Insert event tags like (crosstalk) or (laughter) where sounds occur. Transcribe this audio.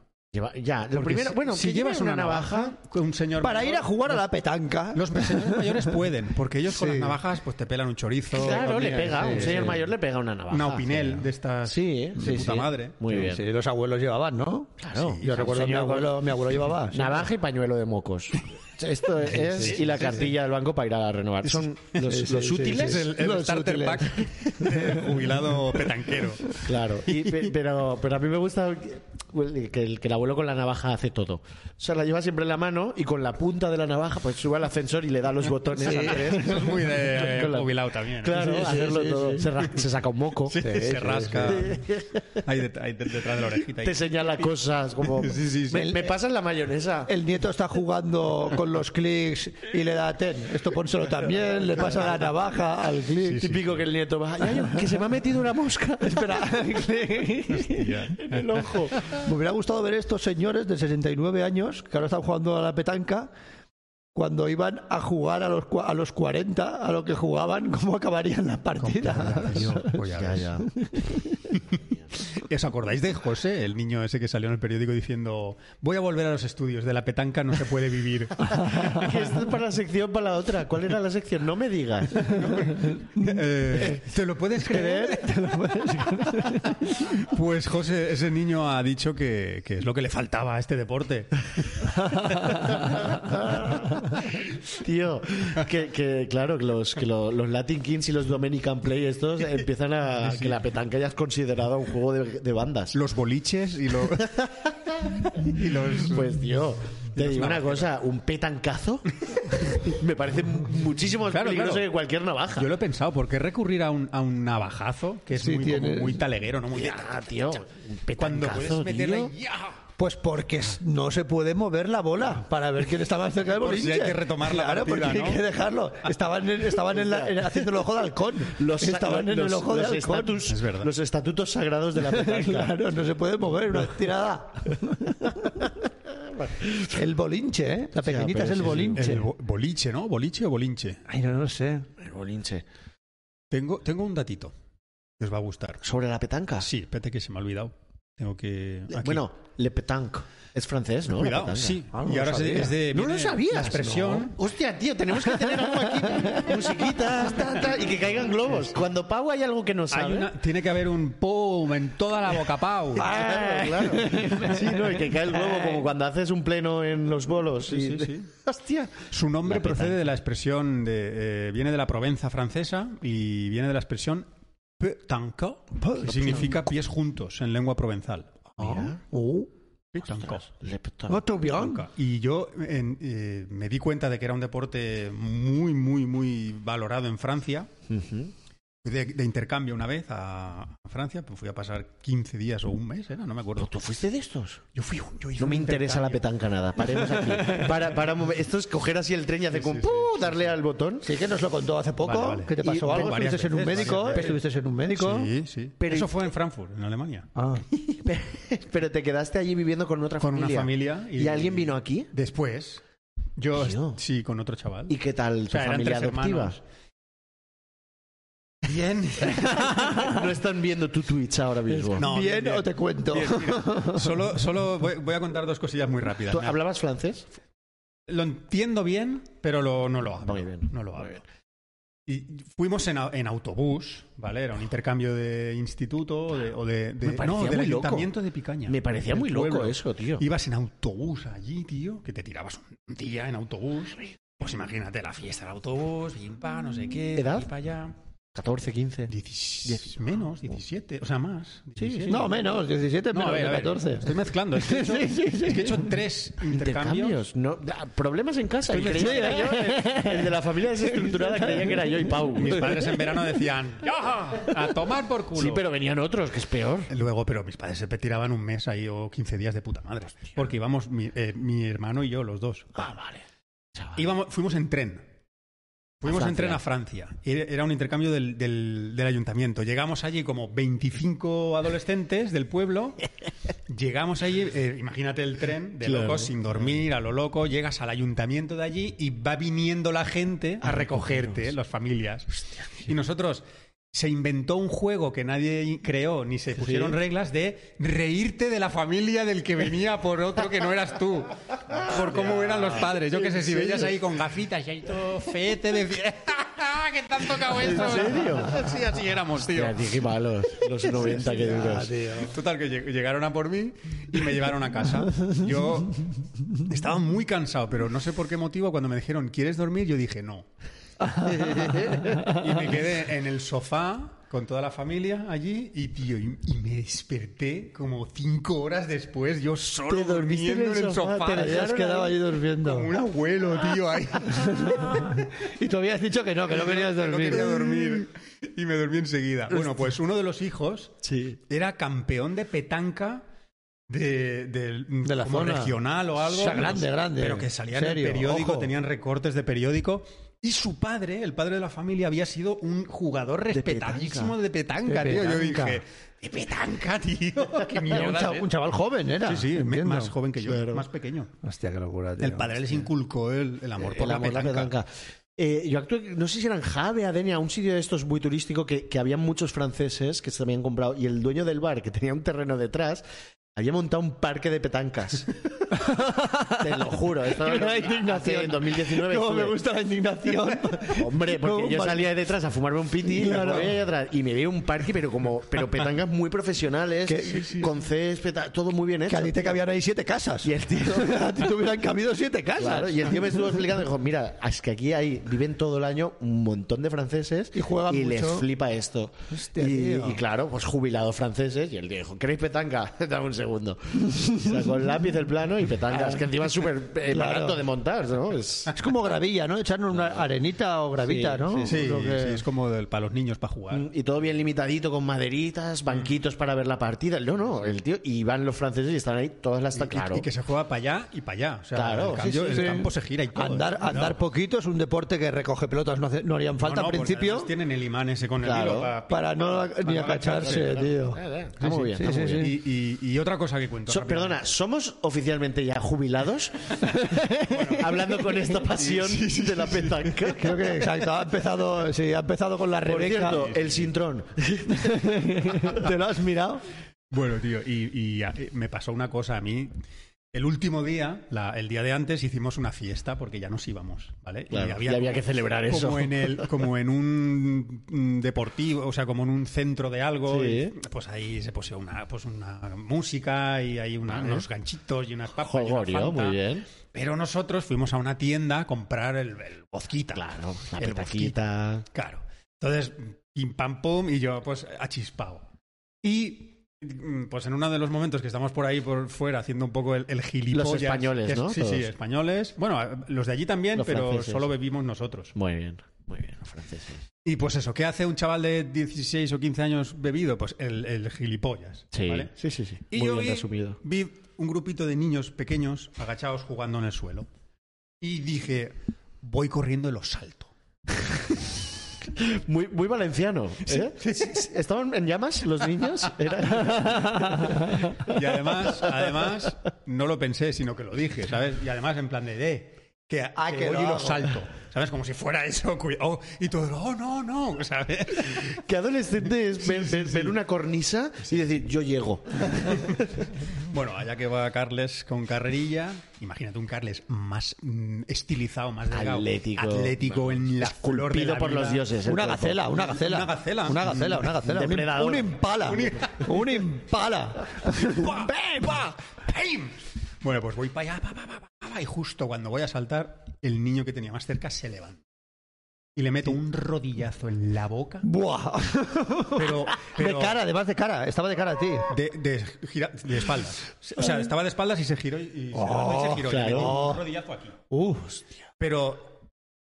Lleva- ya, lo Porque primero. si- bueno, si que lleve llevas una navaja, con un señor Para ir mayor, a jugar a la petanca. los señores mayores pueden, porque ellos con Sí. las navajas pues te pelan un chorizo, Claro, le pega. sí, un sí. señor mayor le pega una navaja. una opinel de estas Sí, eh, de sí, puta sí. madre. Muy bien. Sí, los abuelos llevaban, ¿no? Claro. Yo recuerdo que mi Señor- abuelo, mi abuelo llevaba. sí. Navaja y pañuelo (laughs) de mocos. Esto es. y la cartilla del banco para ir a renovar. Son los, sí, los sí, útiles. Es el, el Los starter útiles. (laughs) pack de jubilado petanquero. Claro. (laughs) Y pe- pero, pero a mí me gusta que, que el, que el abuelo con la navaja hace todo. O sea, la lleva siempre en la mano y con la punta de la navaja pues sube al ascensor y le (laughs) da los botones a tres. Eso es muy de Con la- jubilado también. ¿eh? Claro, Sí, sí, hacerlo sí, todo. sí. Se, ra- se saca un moco. Sí, Sí, sí, se rasca ahí, det- ahí det- detrás de la orejita. ahí. Te señala cosas como. Sí, sí, sí. Me, me pasas la mayonesa. El nieto está jugando con los clics y le da ten. Esto pónselo también, le pasa la navaja al clic. Típico que el nieto va. "Ay, ay, que se me ha metido una mosca. (laughs) Espera, al clic. Hostia. En el ojo. Me hubiera gustado ver estos señores de 69 años que ahora están jugando a la petanca cuando iban a jugar a los, cua- a los 40, a lo que jugaban, cómo acabarían las partidas. Dios, pues ya ves. ¿Os acordáis de José, el niño ese que salió en el periódico diciendo voy a volver a los estudios, de la petanca no se puede vivir? Que esto es para la sección, para la otra. ¿Cuál era la sección? No me digas. Eh, ¿Te lo puedes creer? (laughs) Pues José, ese niño ha dicho que, que es lo que le faltaba a este deporte. Tío, que, que, claro, que los, que lo- los Latin Kings y los Dominican Play estos empiezan a... Que la petanca ya es considerada un juego de, de bandas. Los boliches y, (laughs) lo- y los... Pues tío, te digo una cosa, un petancazo (laughs) me parece muchísimo más Claro, peligroso claro. que cualquier navaja. Yo lo he pensado, ¿por qué recurrir a un, a un navajazo? Que es Sí, muy, como tienes- muy taleguero, ¿no? Muy de- Ah, tío, un Cuando petancazo, puedes meterle... tío. Pues porque s- no se puede mover la bola para ver quién está más cerca del Por si boliche. hay que retomar la Claro, partida, porque hay ¿no? que dejarlo. Estaban, en- estaban en la- en- haciendo el ojo de halcón. Los, estaban en el los- ojo los de halcón. (laughs) estatus- Es verdad. los estatutos sagrados (laughs) de la petanca. Claro, no se puede mover una tirada. El bolinche, ¿eh? La pequeñita pero es el sí, sí. bolinche. El bo- boliche, ¿no? ¿Boliche o bolinche? Ay, no lo sé. El bolinche. Tengo, tengo un datito que os va a gustar. ¿Sobre la petanca? Sí, espérate que se me ha olvidado. Tengo que... aquí. Bueno, le petanque. Es francés, ¿no? La Cuidado, petanca. sí. Ah, no y lo ahora es de- sabía. es de. No lo viene sabías. La expresión. No. Hostia, tío, tenemos que tener (laughs) algo aquí. Musiquitas, ta, ta, y que caigan globos. Cuando Pau hay algo que no Hay sabe. una- tiene que haber un pum en toda la boca, (laughs) Pau. Ah, claro, claro. Sí, ¿no? Y que cae el globo como cuando haces un pleno en los bolos. y- sí, sí. Hostia. Su nombre La procede petanca. de la expresión de. eh, viene de la Provenza francesa y viene de la expresión Ah, petanca, que significa pies juntos en lengua provenzal. Oh. Pitanco. Leptón. ¿No tú, Bjorn? Y yo en- eh, me di cuenta de que era un deporte muy, muy, muy valorado en Francia. Ujú. Fui de, de intercambio una vez a, a Francia, pues fui a pasar 15 días o un mes, era, no me acuerdo. ¿Tú fuiste de estos? Yo fui un- yo hice No me un interesa la intercambio. petanca nada. Paremos (laughs) aquí. Para, para un momen- Esto es coger así el tren y hacer Sí, como sí, sí. ¡pum! darle al botón. Sí, que nos lo contó hace poco. Vale, vale. Que te Y pasó algo. varias Estuviste en un veces, médico. varias veces. Estuviste en un médico. Sí, sí. Pero- Eso fue en Frankfurt, en Alemania. Ah. (laughs) Pero te quedaste allí viviendo con otra Con una familia. familia Y... y- alguien vino aquí? Después, yo Tío. sí, con otro chaval. ¿Y qué tal tu O sea, eran familia tres adoptiva? hermanos. Bien. (laughs) no están viendo tu Twitch ahora (laughs) mismo. No, ¿Bien o te cuento? Bien, mira, solo solo voy, voy a contar dos cosillas muy rápidas. ¿Tú Me- hablabas francés? Lo entiendo bien, pero lo- no lo hablo. Muy bien, No lo muy hablo. bien. Y fuimos en, au- en autobús, ¿vale? Era un intercambio de instituto o de, o de- de- Me parecía no, del muy loco. ayuntamiento de Picaña. Me parecía del muy loco pueblo. eso, tío. Ibas en autobús allí, tío, que te tirabas un día en autobús. Pues imagínate la fiesta del autobús, pim, pam, no sé qué, ¿Edad? para allá. 14, 15. Diecis- Diez- menos, 17, o sea, más. 17. (laughs) No, menos. 17 No, menos a ver, a de ver, 14. Estoy mezclando. (laughs) Es que he hecho, es que he hecho tres intercambios. Intercambios. No, da- problemas en casa. Estoy Y creía que era yo, el, el de la familia (laughs) desestructurada creía que era yo y Pau. Mis padres en verano decían, "Ya, a tomar por culo. Sí, pero venían otros, que es peor. Luego, pero mis padres se tiraban un mes ahí o 15 días de puta madre. Porque íbamos, mi, eh, mi hermano y yo, los dos. Ah, vale. Chaval. Íbamos, fuimos en tren. Fuimos A en tren a Francia. Francia. Era era un intercambio del, del- del ayuntamiento. Llegamos allí como 25 adolescentes del pueblo. Llegamos allí, eh, imagínate el tren de Claro. locos, sin dormir, a lo loco. Llegas al ayuntamiento de allí y va viniendo la gente Ah, a recogerte, las familias. Y nosotros se inventó un juego que nadie creó ni se pusieron reglas de reírte de la familia del que venía por otro que no eras tú. Por cómo eran los padres. Yo qué sé, si veías ahí con gafitas y ahí todo fete, decías (laughs) ¡Que te han tocado eso! ¿En serio? Sí, así éramos, tío. Hostia, tío, qué malos. Los 90 que duros. Total, que lleg- llegaron a por mí y me llevaron a casa. Yo estaba muy cansado, pero no sé por qué motivo, cuando me dijeron, ¿quieres dormir? Yo dije, (laughs) no. y me quedé en el sofá con toda la familia allí y, tío, y, y me desperté como cinco horas después, yo solo Te dormiste en el durmiendo en el sofá, sofá. te Te has dejaron quedado allí durmiendo. como un abuelo, tío, (laughs) ahí. Y tú habías dicho que no, que no querías Que no dormir. quería dormir. Y me dormí enseguida. Bueno, pues uno de los hijos Sí. era campeón de petanca de, del- mm, De la como zona. regional o algo. O sea, grande, pero, grande. Pero que salía Serio, en el periódico, ojo. tenían recortes de periódico. Y su padre, el padre de la familia, había sido un jugador respetadísimo de petanca, De tío. Yo petanca. dije, ¿de petanca, (laughs) tío? ¿Qué Era un, mierda cha- es un chaval joven, era. Sí, sí, me- Entiendo. más joven que yo, Claro. más pequeño. Hostia, qué locura, tío. El padre les inculcó el, el amor por El la amor, la petanca. petanca. Eh, yo actué, no sé si eran Jave, Adenia, un sitio de estos muy turístico que, que habían muchos franceses que se habían comprado y el dueño del bar, que tenía un terreno detrás, había montado un parque de petancas. Te lo juro. Esto Qué gran hace- indignación. En 2019 No, me estuve. gusta la indignación. Hombre, porque No, yo vale. salía de detrás a fumarme un piti y, Claro. me ponía ahí atrás. y me vi un parque, pero como pero petangas muy profesionales, Que- sí, sí. con césped, todo muy bien hecho. Que a ti te cabían ahí siete casas. Y el tío- (laughs) A ti te hubieran cabido siete casas. Claro, y el tío me estuvo explicando, dijo, mira, es que aquí hay, viven todo el año un montón de franceses Y juegan mucho. les flipa esto. Hostia, y, tío. y claro, pues jubilados franceses, y el tío dijo, ¿queréis petanca? (laughs) Dame un segundo. Sacó el lápiz, el plano y petanca. Es que encima es súper eh, Claro. barato de montar, ¿no? Es- (laughs) Es como gravilla, ¿no? Echarnos una arenita o gravita, Sí, ¿no? Sí, Lo que- Mm, sí, es como del- para los niños para jugar. Y todo bien limitadito, con maderitas, banquitos para ver la partida. No, no, el tío, y van los franceses y están ahí todas las... Y- claro. Y, que se juega para allá y para allá. O sea, Claro, el, cambio- sí, el sí, sí. campo se gira y todo. ¿eh? Andar, Cuidado. andar poquito es un deporte que recoge pelotas. No, hace- no harían falta No, no, al porque principio además Tienen el imán ese con Claro. el hilo pa- para no ni acacharse, tío. Eh, eh, Está muy bien, sí, está muy sí, bien. sí. Y, y- y otra cosa que cuento. So- rápidamente. perdona, ¿somos oficialmente (laughs) ya jubilados? Hablando con esta pasión de la petanca. Creo que exacto, ha empezado, sí, ha empezado con la Por Rebeca. cierto, el sintrón. (laughs) ¿Te lo has mirado? Bueno, tío, y, y, a- eh, me pasó una cosa a mí. El último día, la- el día de antes, hicimos una fiesta porque ya nos íbamos, ¿vale? Claro, y había que celebrar como eso. En el, como en un mm, deportivo, o sea, como en un centro de algo, Sí. y, pues ahí se puso una, pues una música y hay una- unos ganchitos y unas papas. y una Jolgorio, fanta. muy bien. Pero nosotros fuimos a una tienda a comprar el, el bozquita. Claro, la El petaquita. Claro. Entonces, pim pam pum, y yo, pues, achispado. Y mm, pues en uno de los momentos que estamos por ahí por fuera haciendo un poco el, el gilipollas. Los españoles, que es- ¿no? Sí, sí, Todos. españoles. Bueno, a- los de allí también, Los pero franceses. solo bebimos nosotros. Muy bien, muy bien, los franceses. Y pues eso, ¿qué hace un chaval de 16 o 15 años bebido? Pues el, el gilipollas. Sí, ¿vale? sí, sí, sí. Y muy yo bien vi, resumido. vi un grupito de niños pequeños agachados jugando en el suelo. Y dije, voy corriendo y los salto. Muy, muy valenciano. ¿eh? ¿Estaban en llamas los (laughs) niños? Era- Y además, además, no lo pensé, sino que lo dije, ¿sabes? Y además en plan de, de que, Ah, que que voy lo y lo hago. salto. ¿Sabes? Como si fuera eso. cuidado. Y todo, oh, no, no, ¿sabes? Qué adolescente es ver, ver- ver una cornisa y decir, yo llego. Bueno, allá que va Carles con carrerilla, imagínate un Carles más mm, estilizado, más delgado. Atlético. Atlético en la flor de Esculpido la por vida. los dioses. el Una cuerpo. gacela, una gacela. Una gacela. Una gacela, una gacela. Un, Depredador. un impala. Un impala. (laughs) ¡Pua! ¡Pua! ¡Pim! Bueno, pues voy para allá, pa, pa, pa, pa, pa, y justo cuando voy a saltar, el niño que tenía más cerca se levanta. Y le meto un rodillazo en la boca. Buah. Pero, (laughs) pero (laughs) De cara, además de cara. Estaba de cara a ti. De, de gira- de espaldas. O sea, estaba de espaldas y se giró y, y se levantó y se Oh, giró. Y le claro. metí un rodillazo aquí. Pero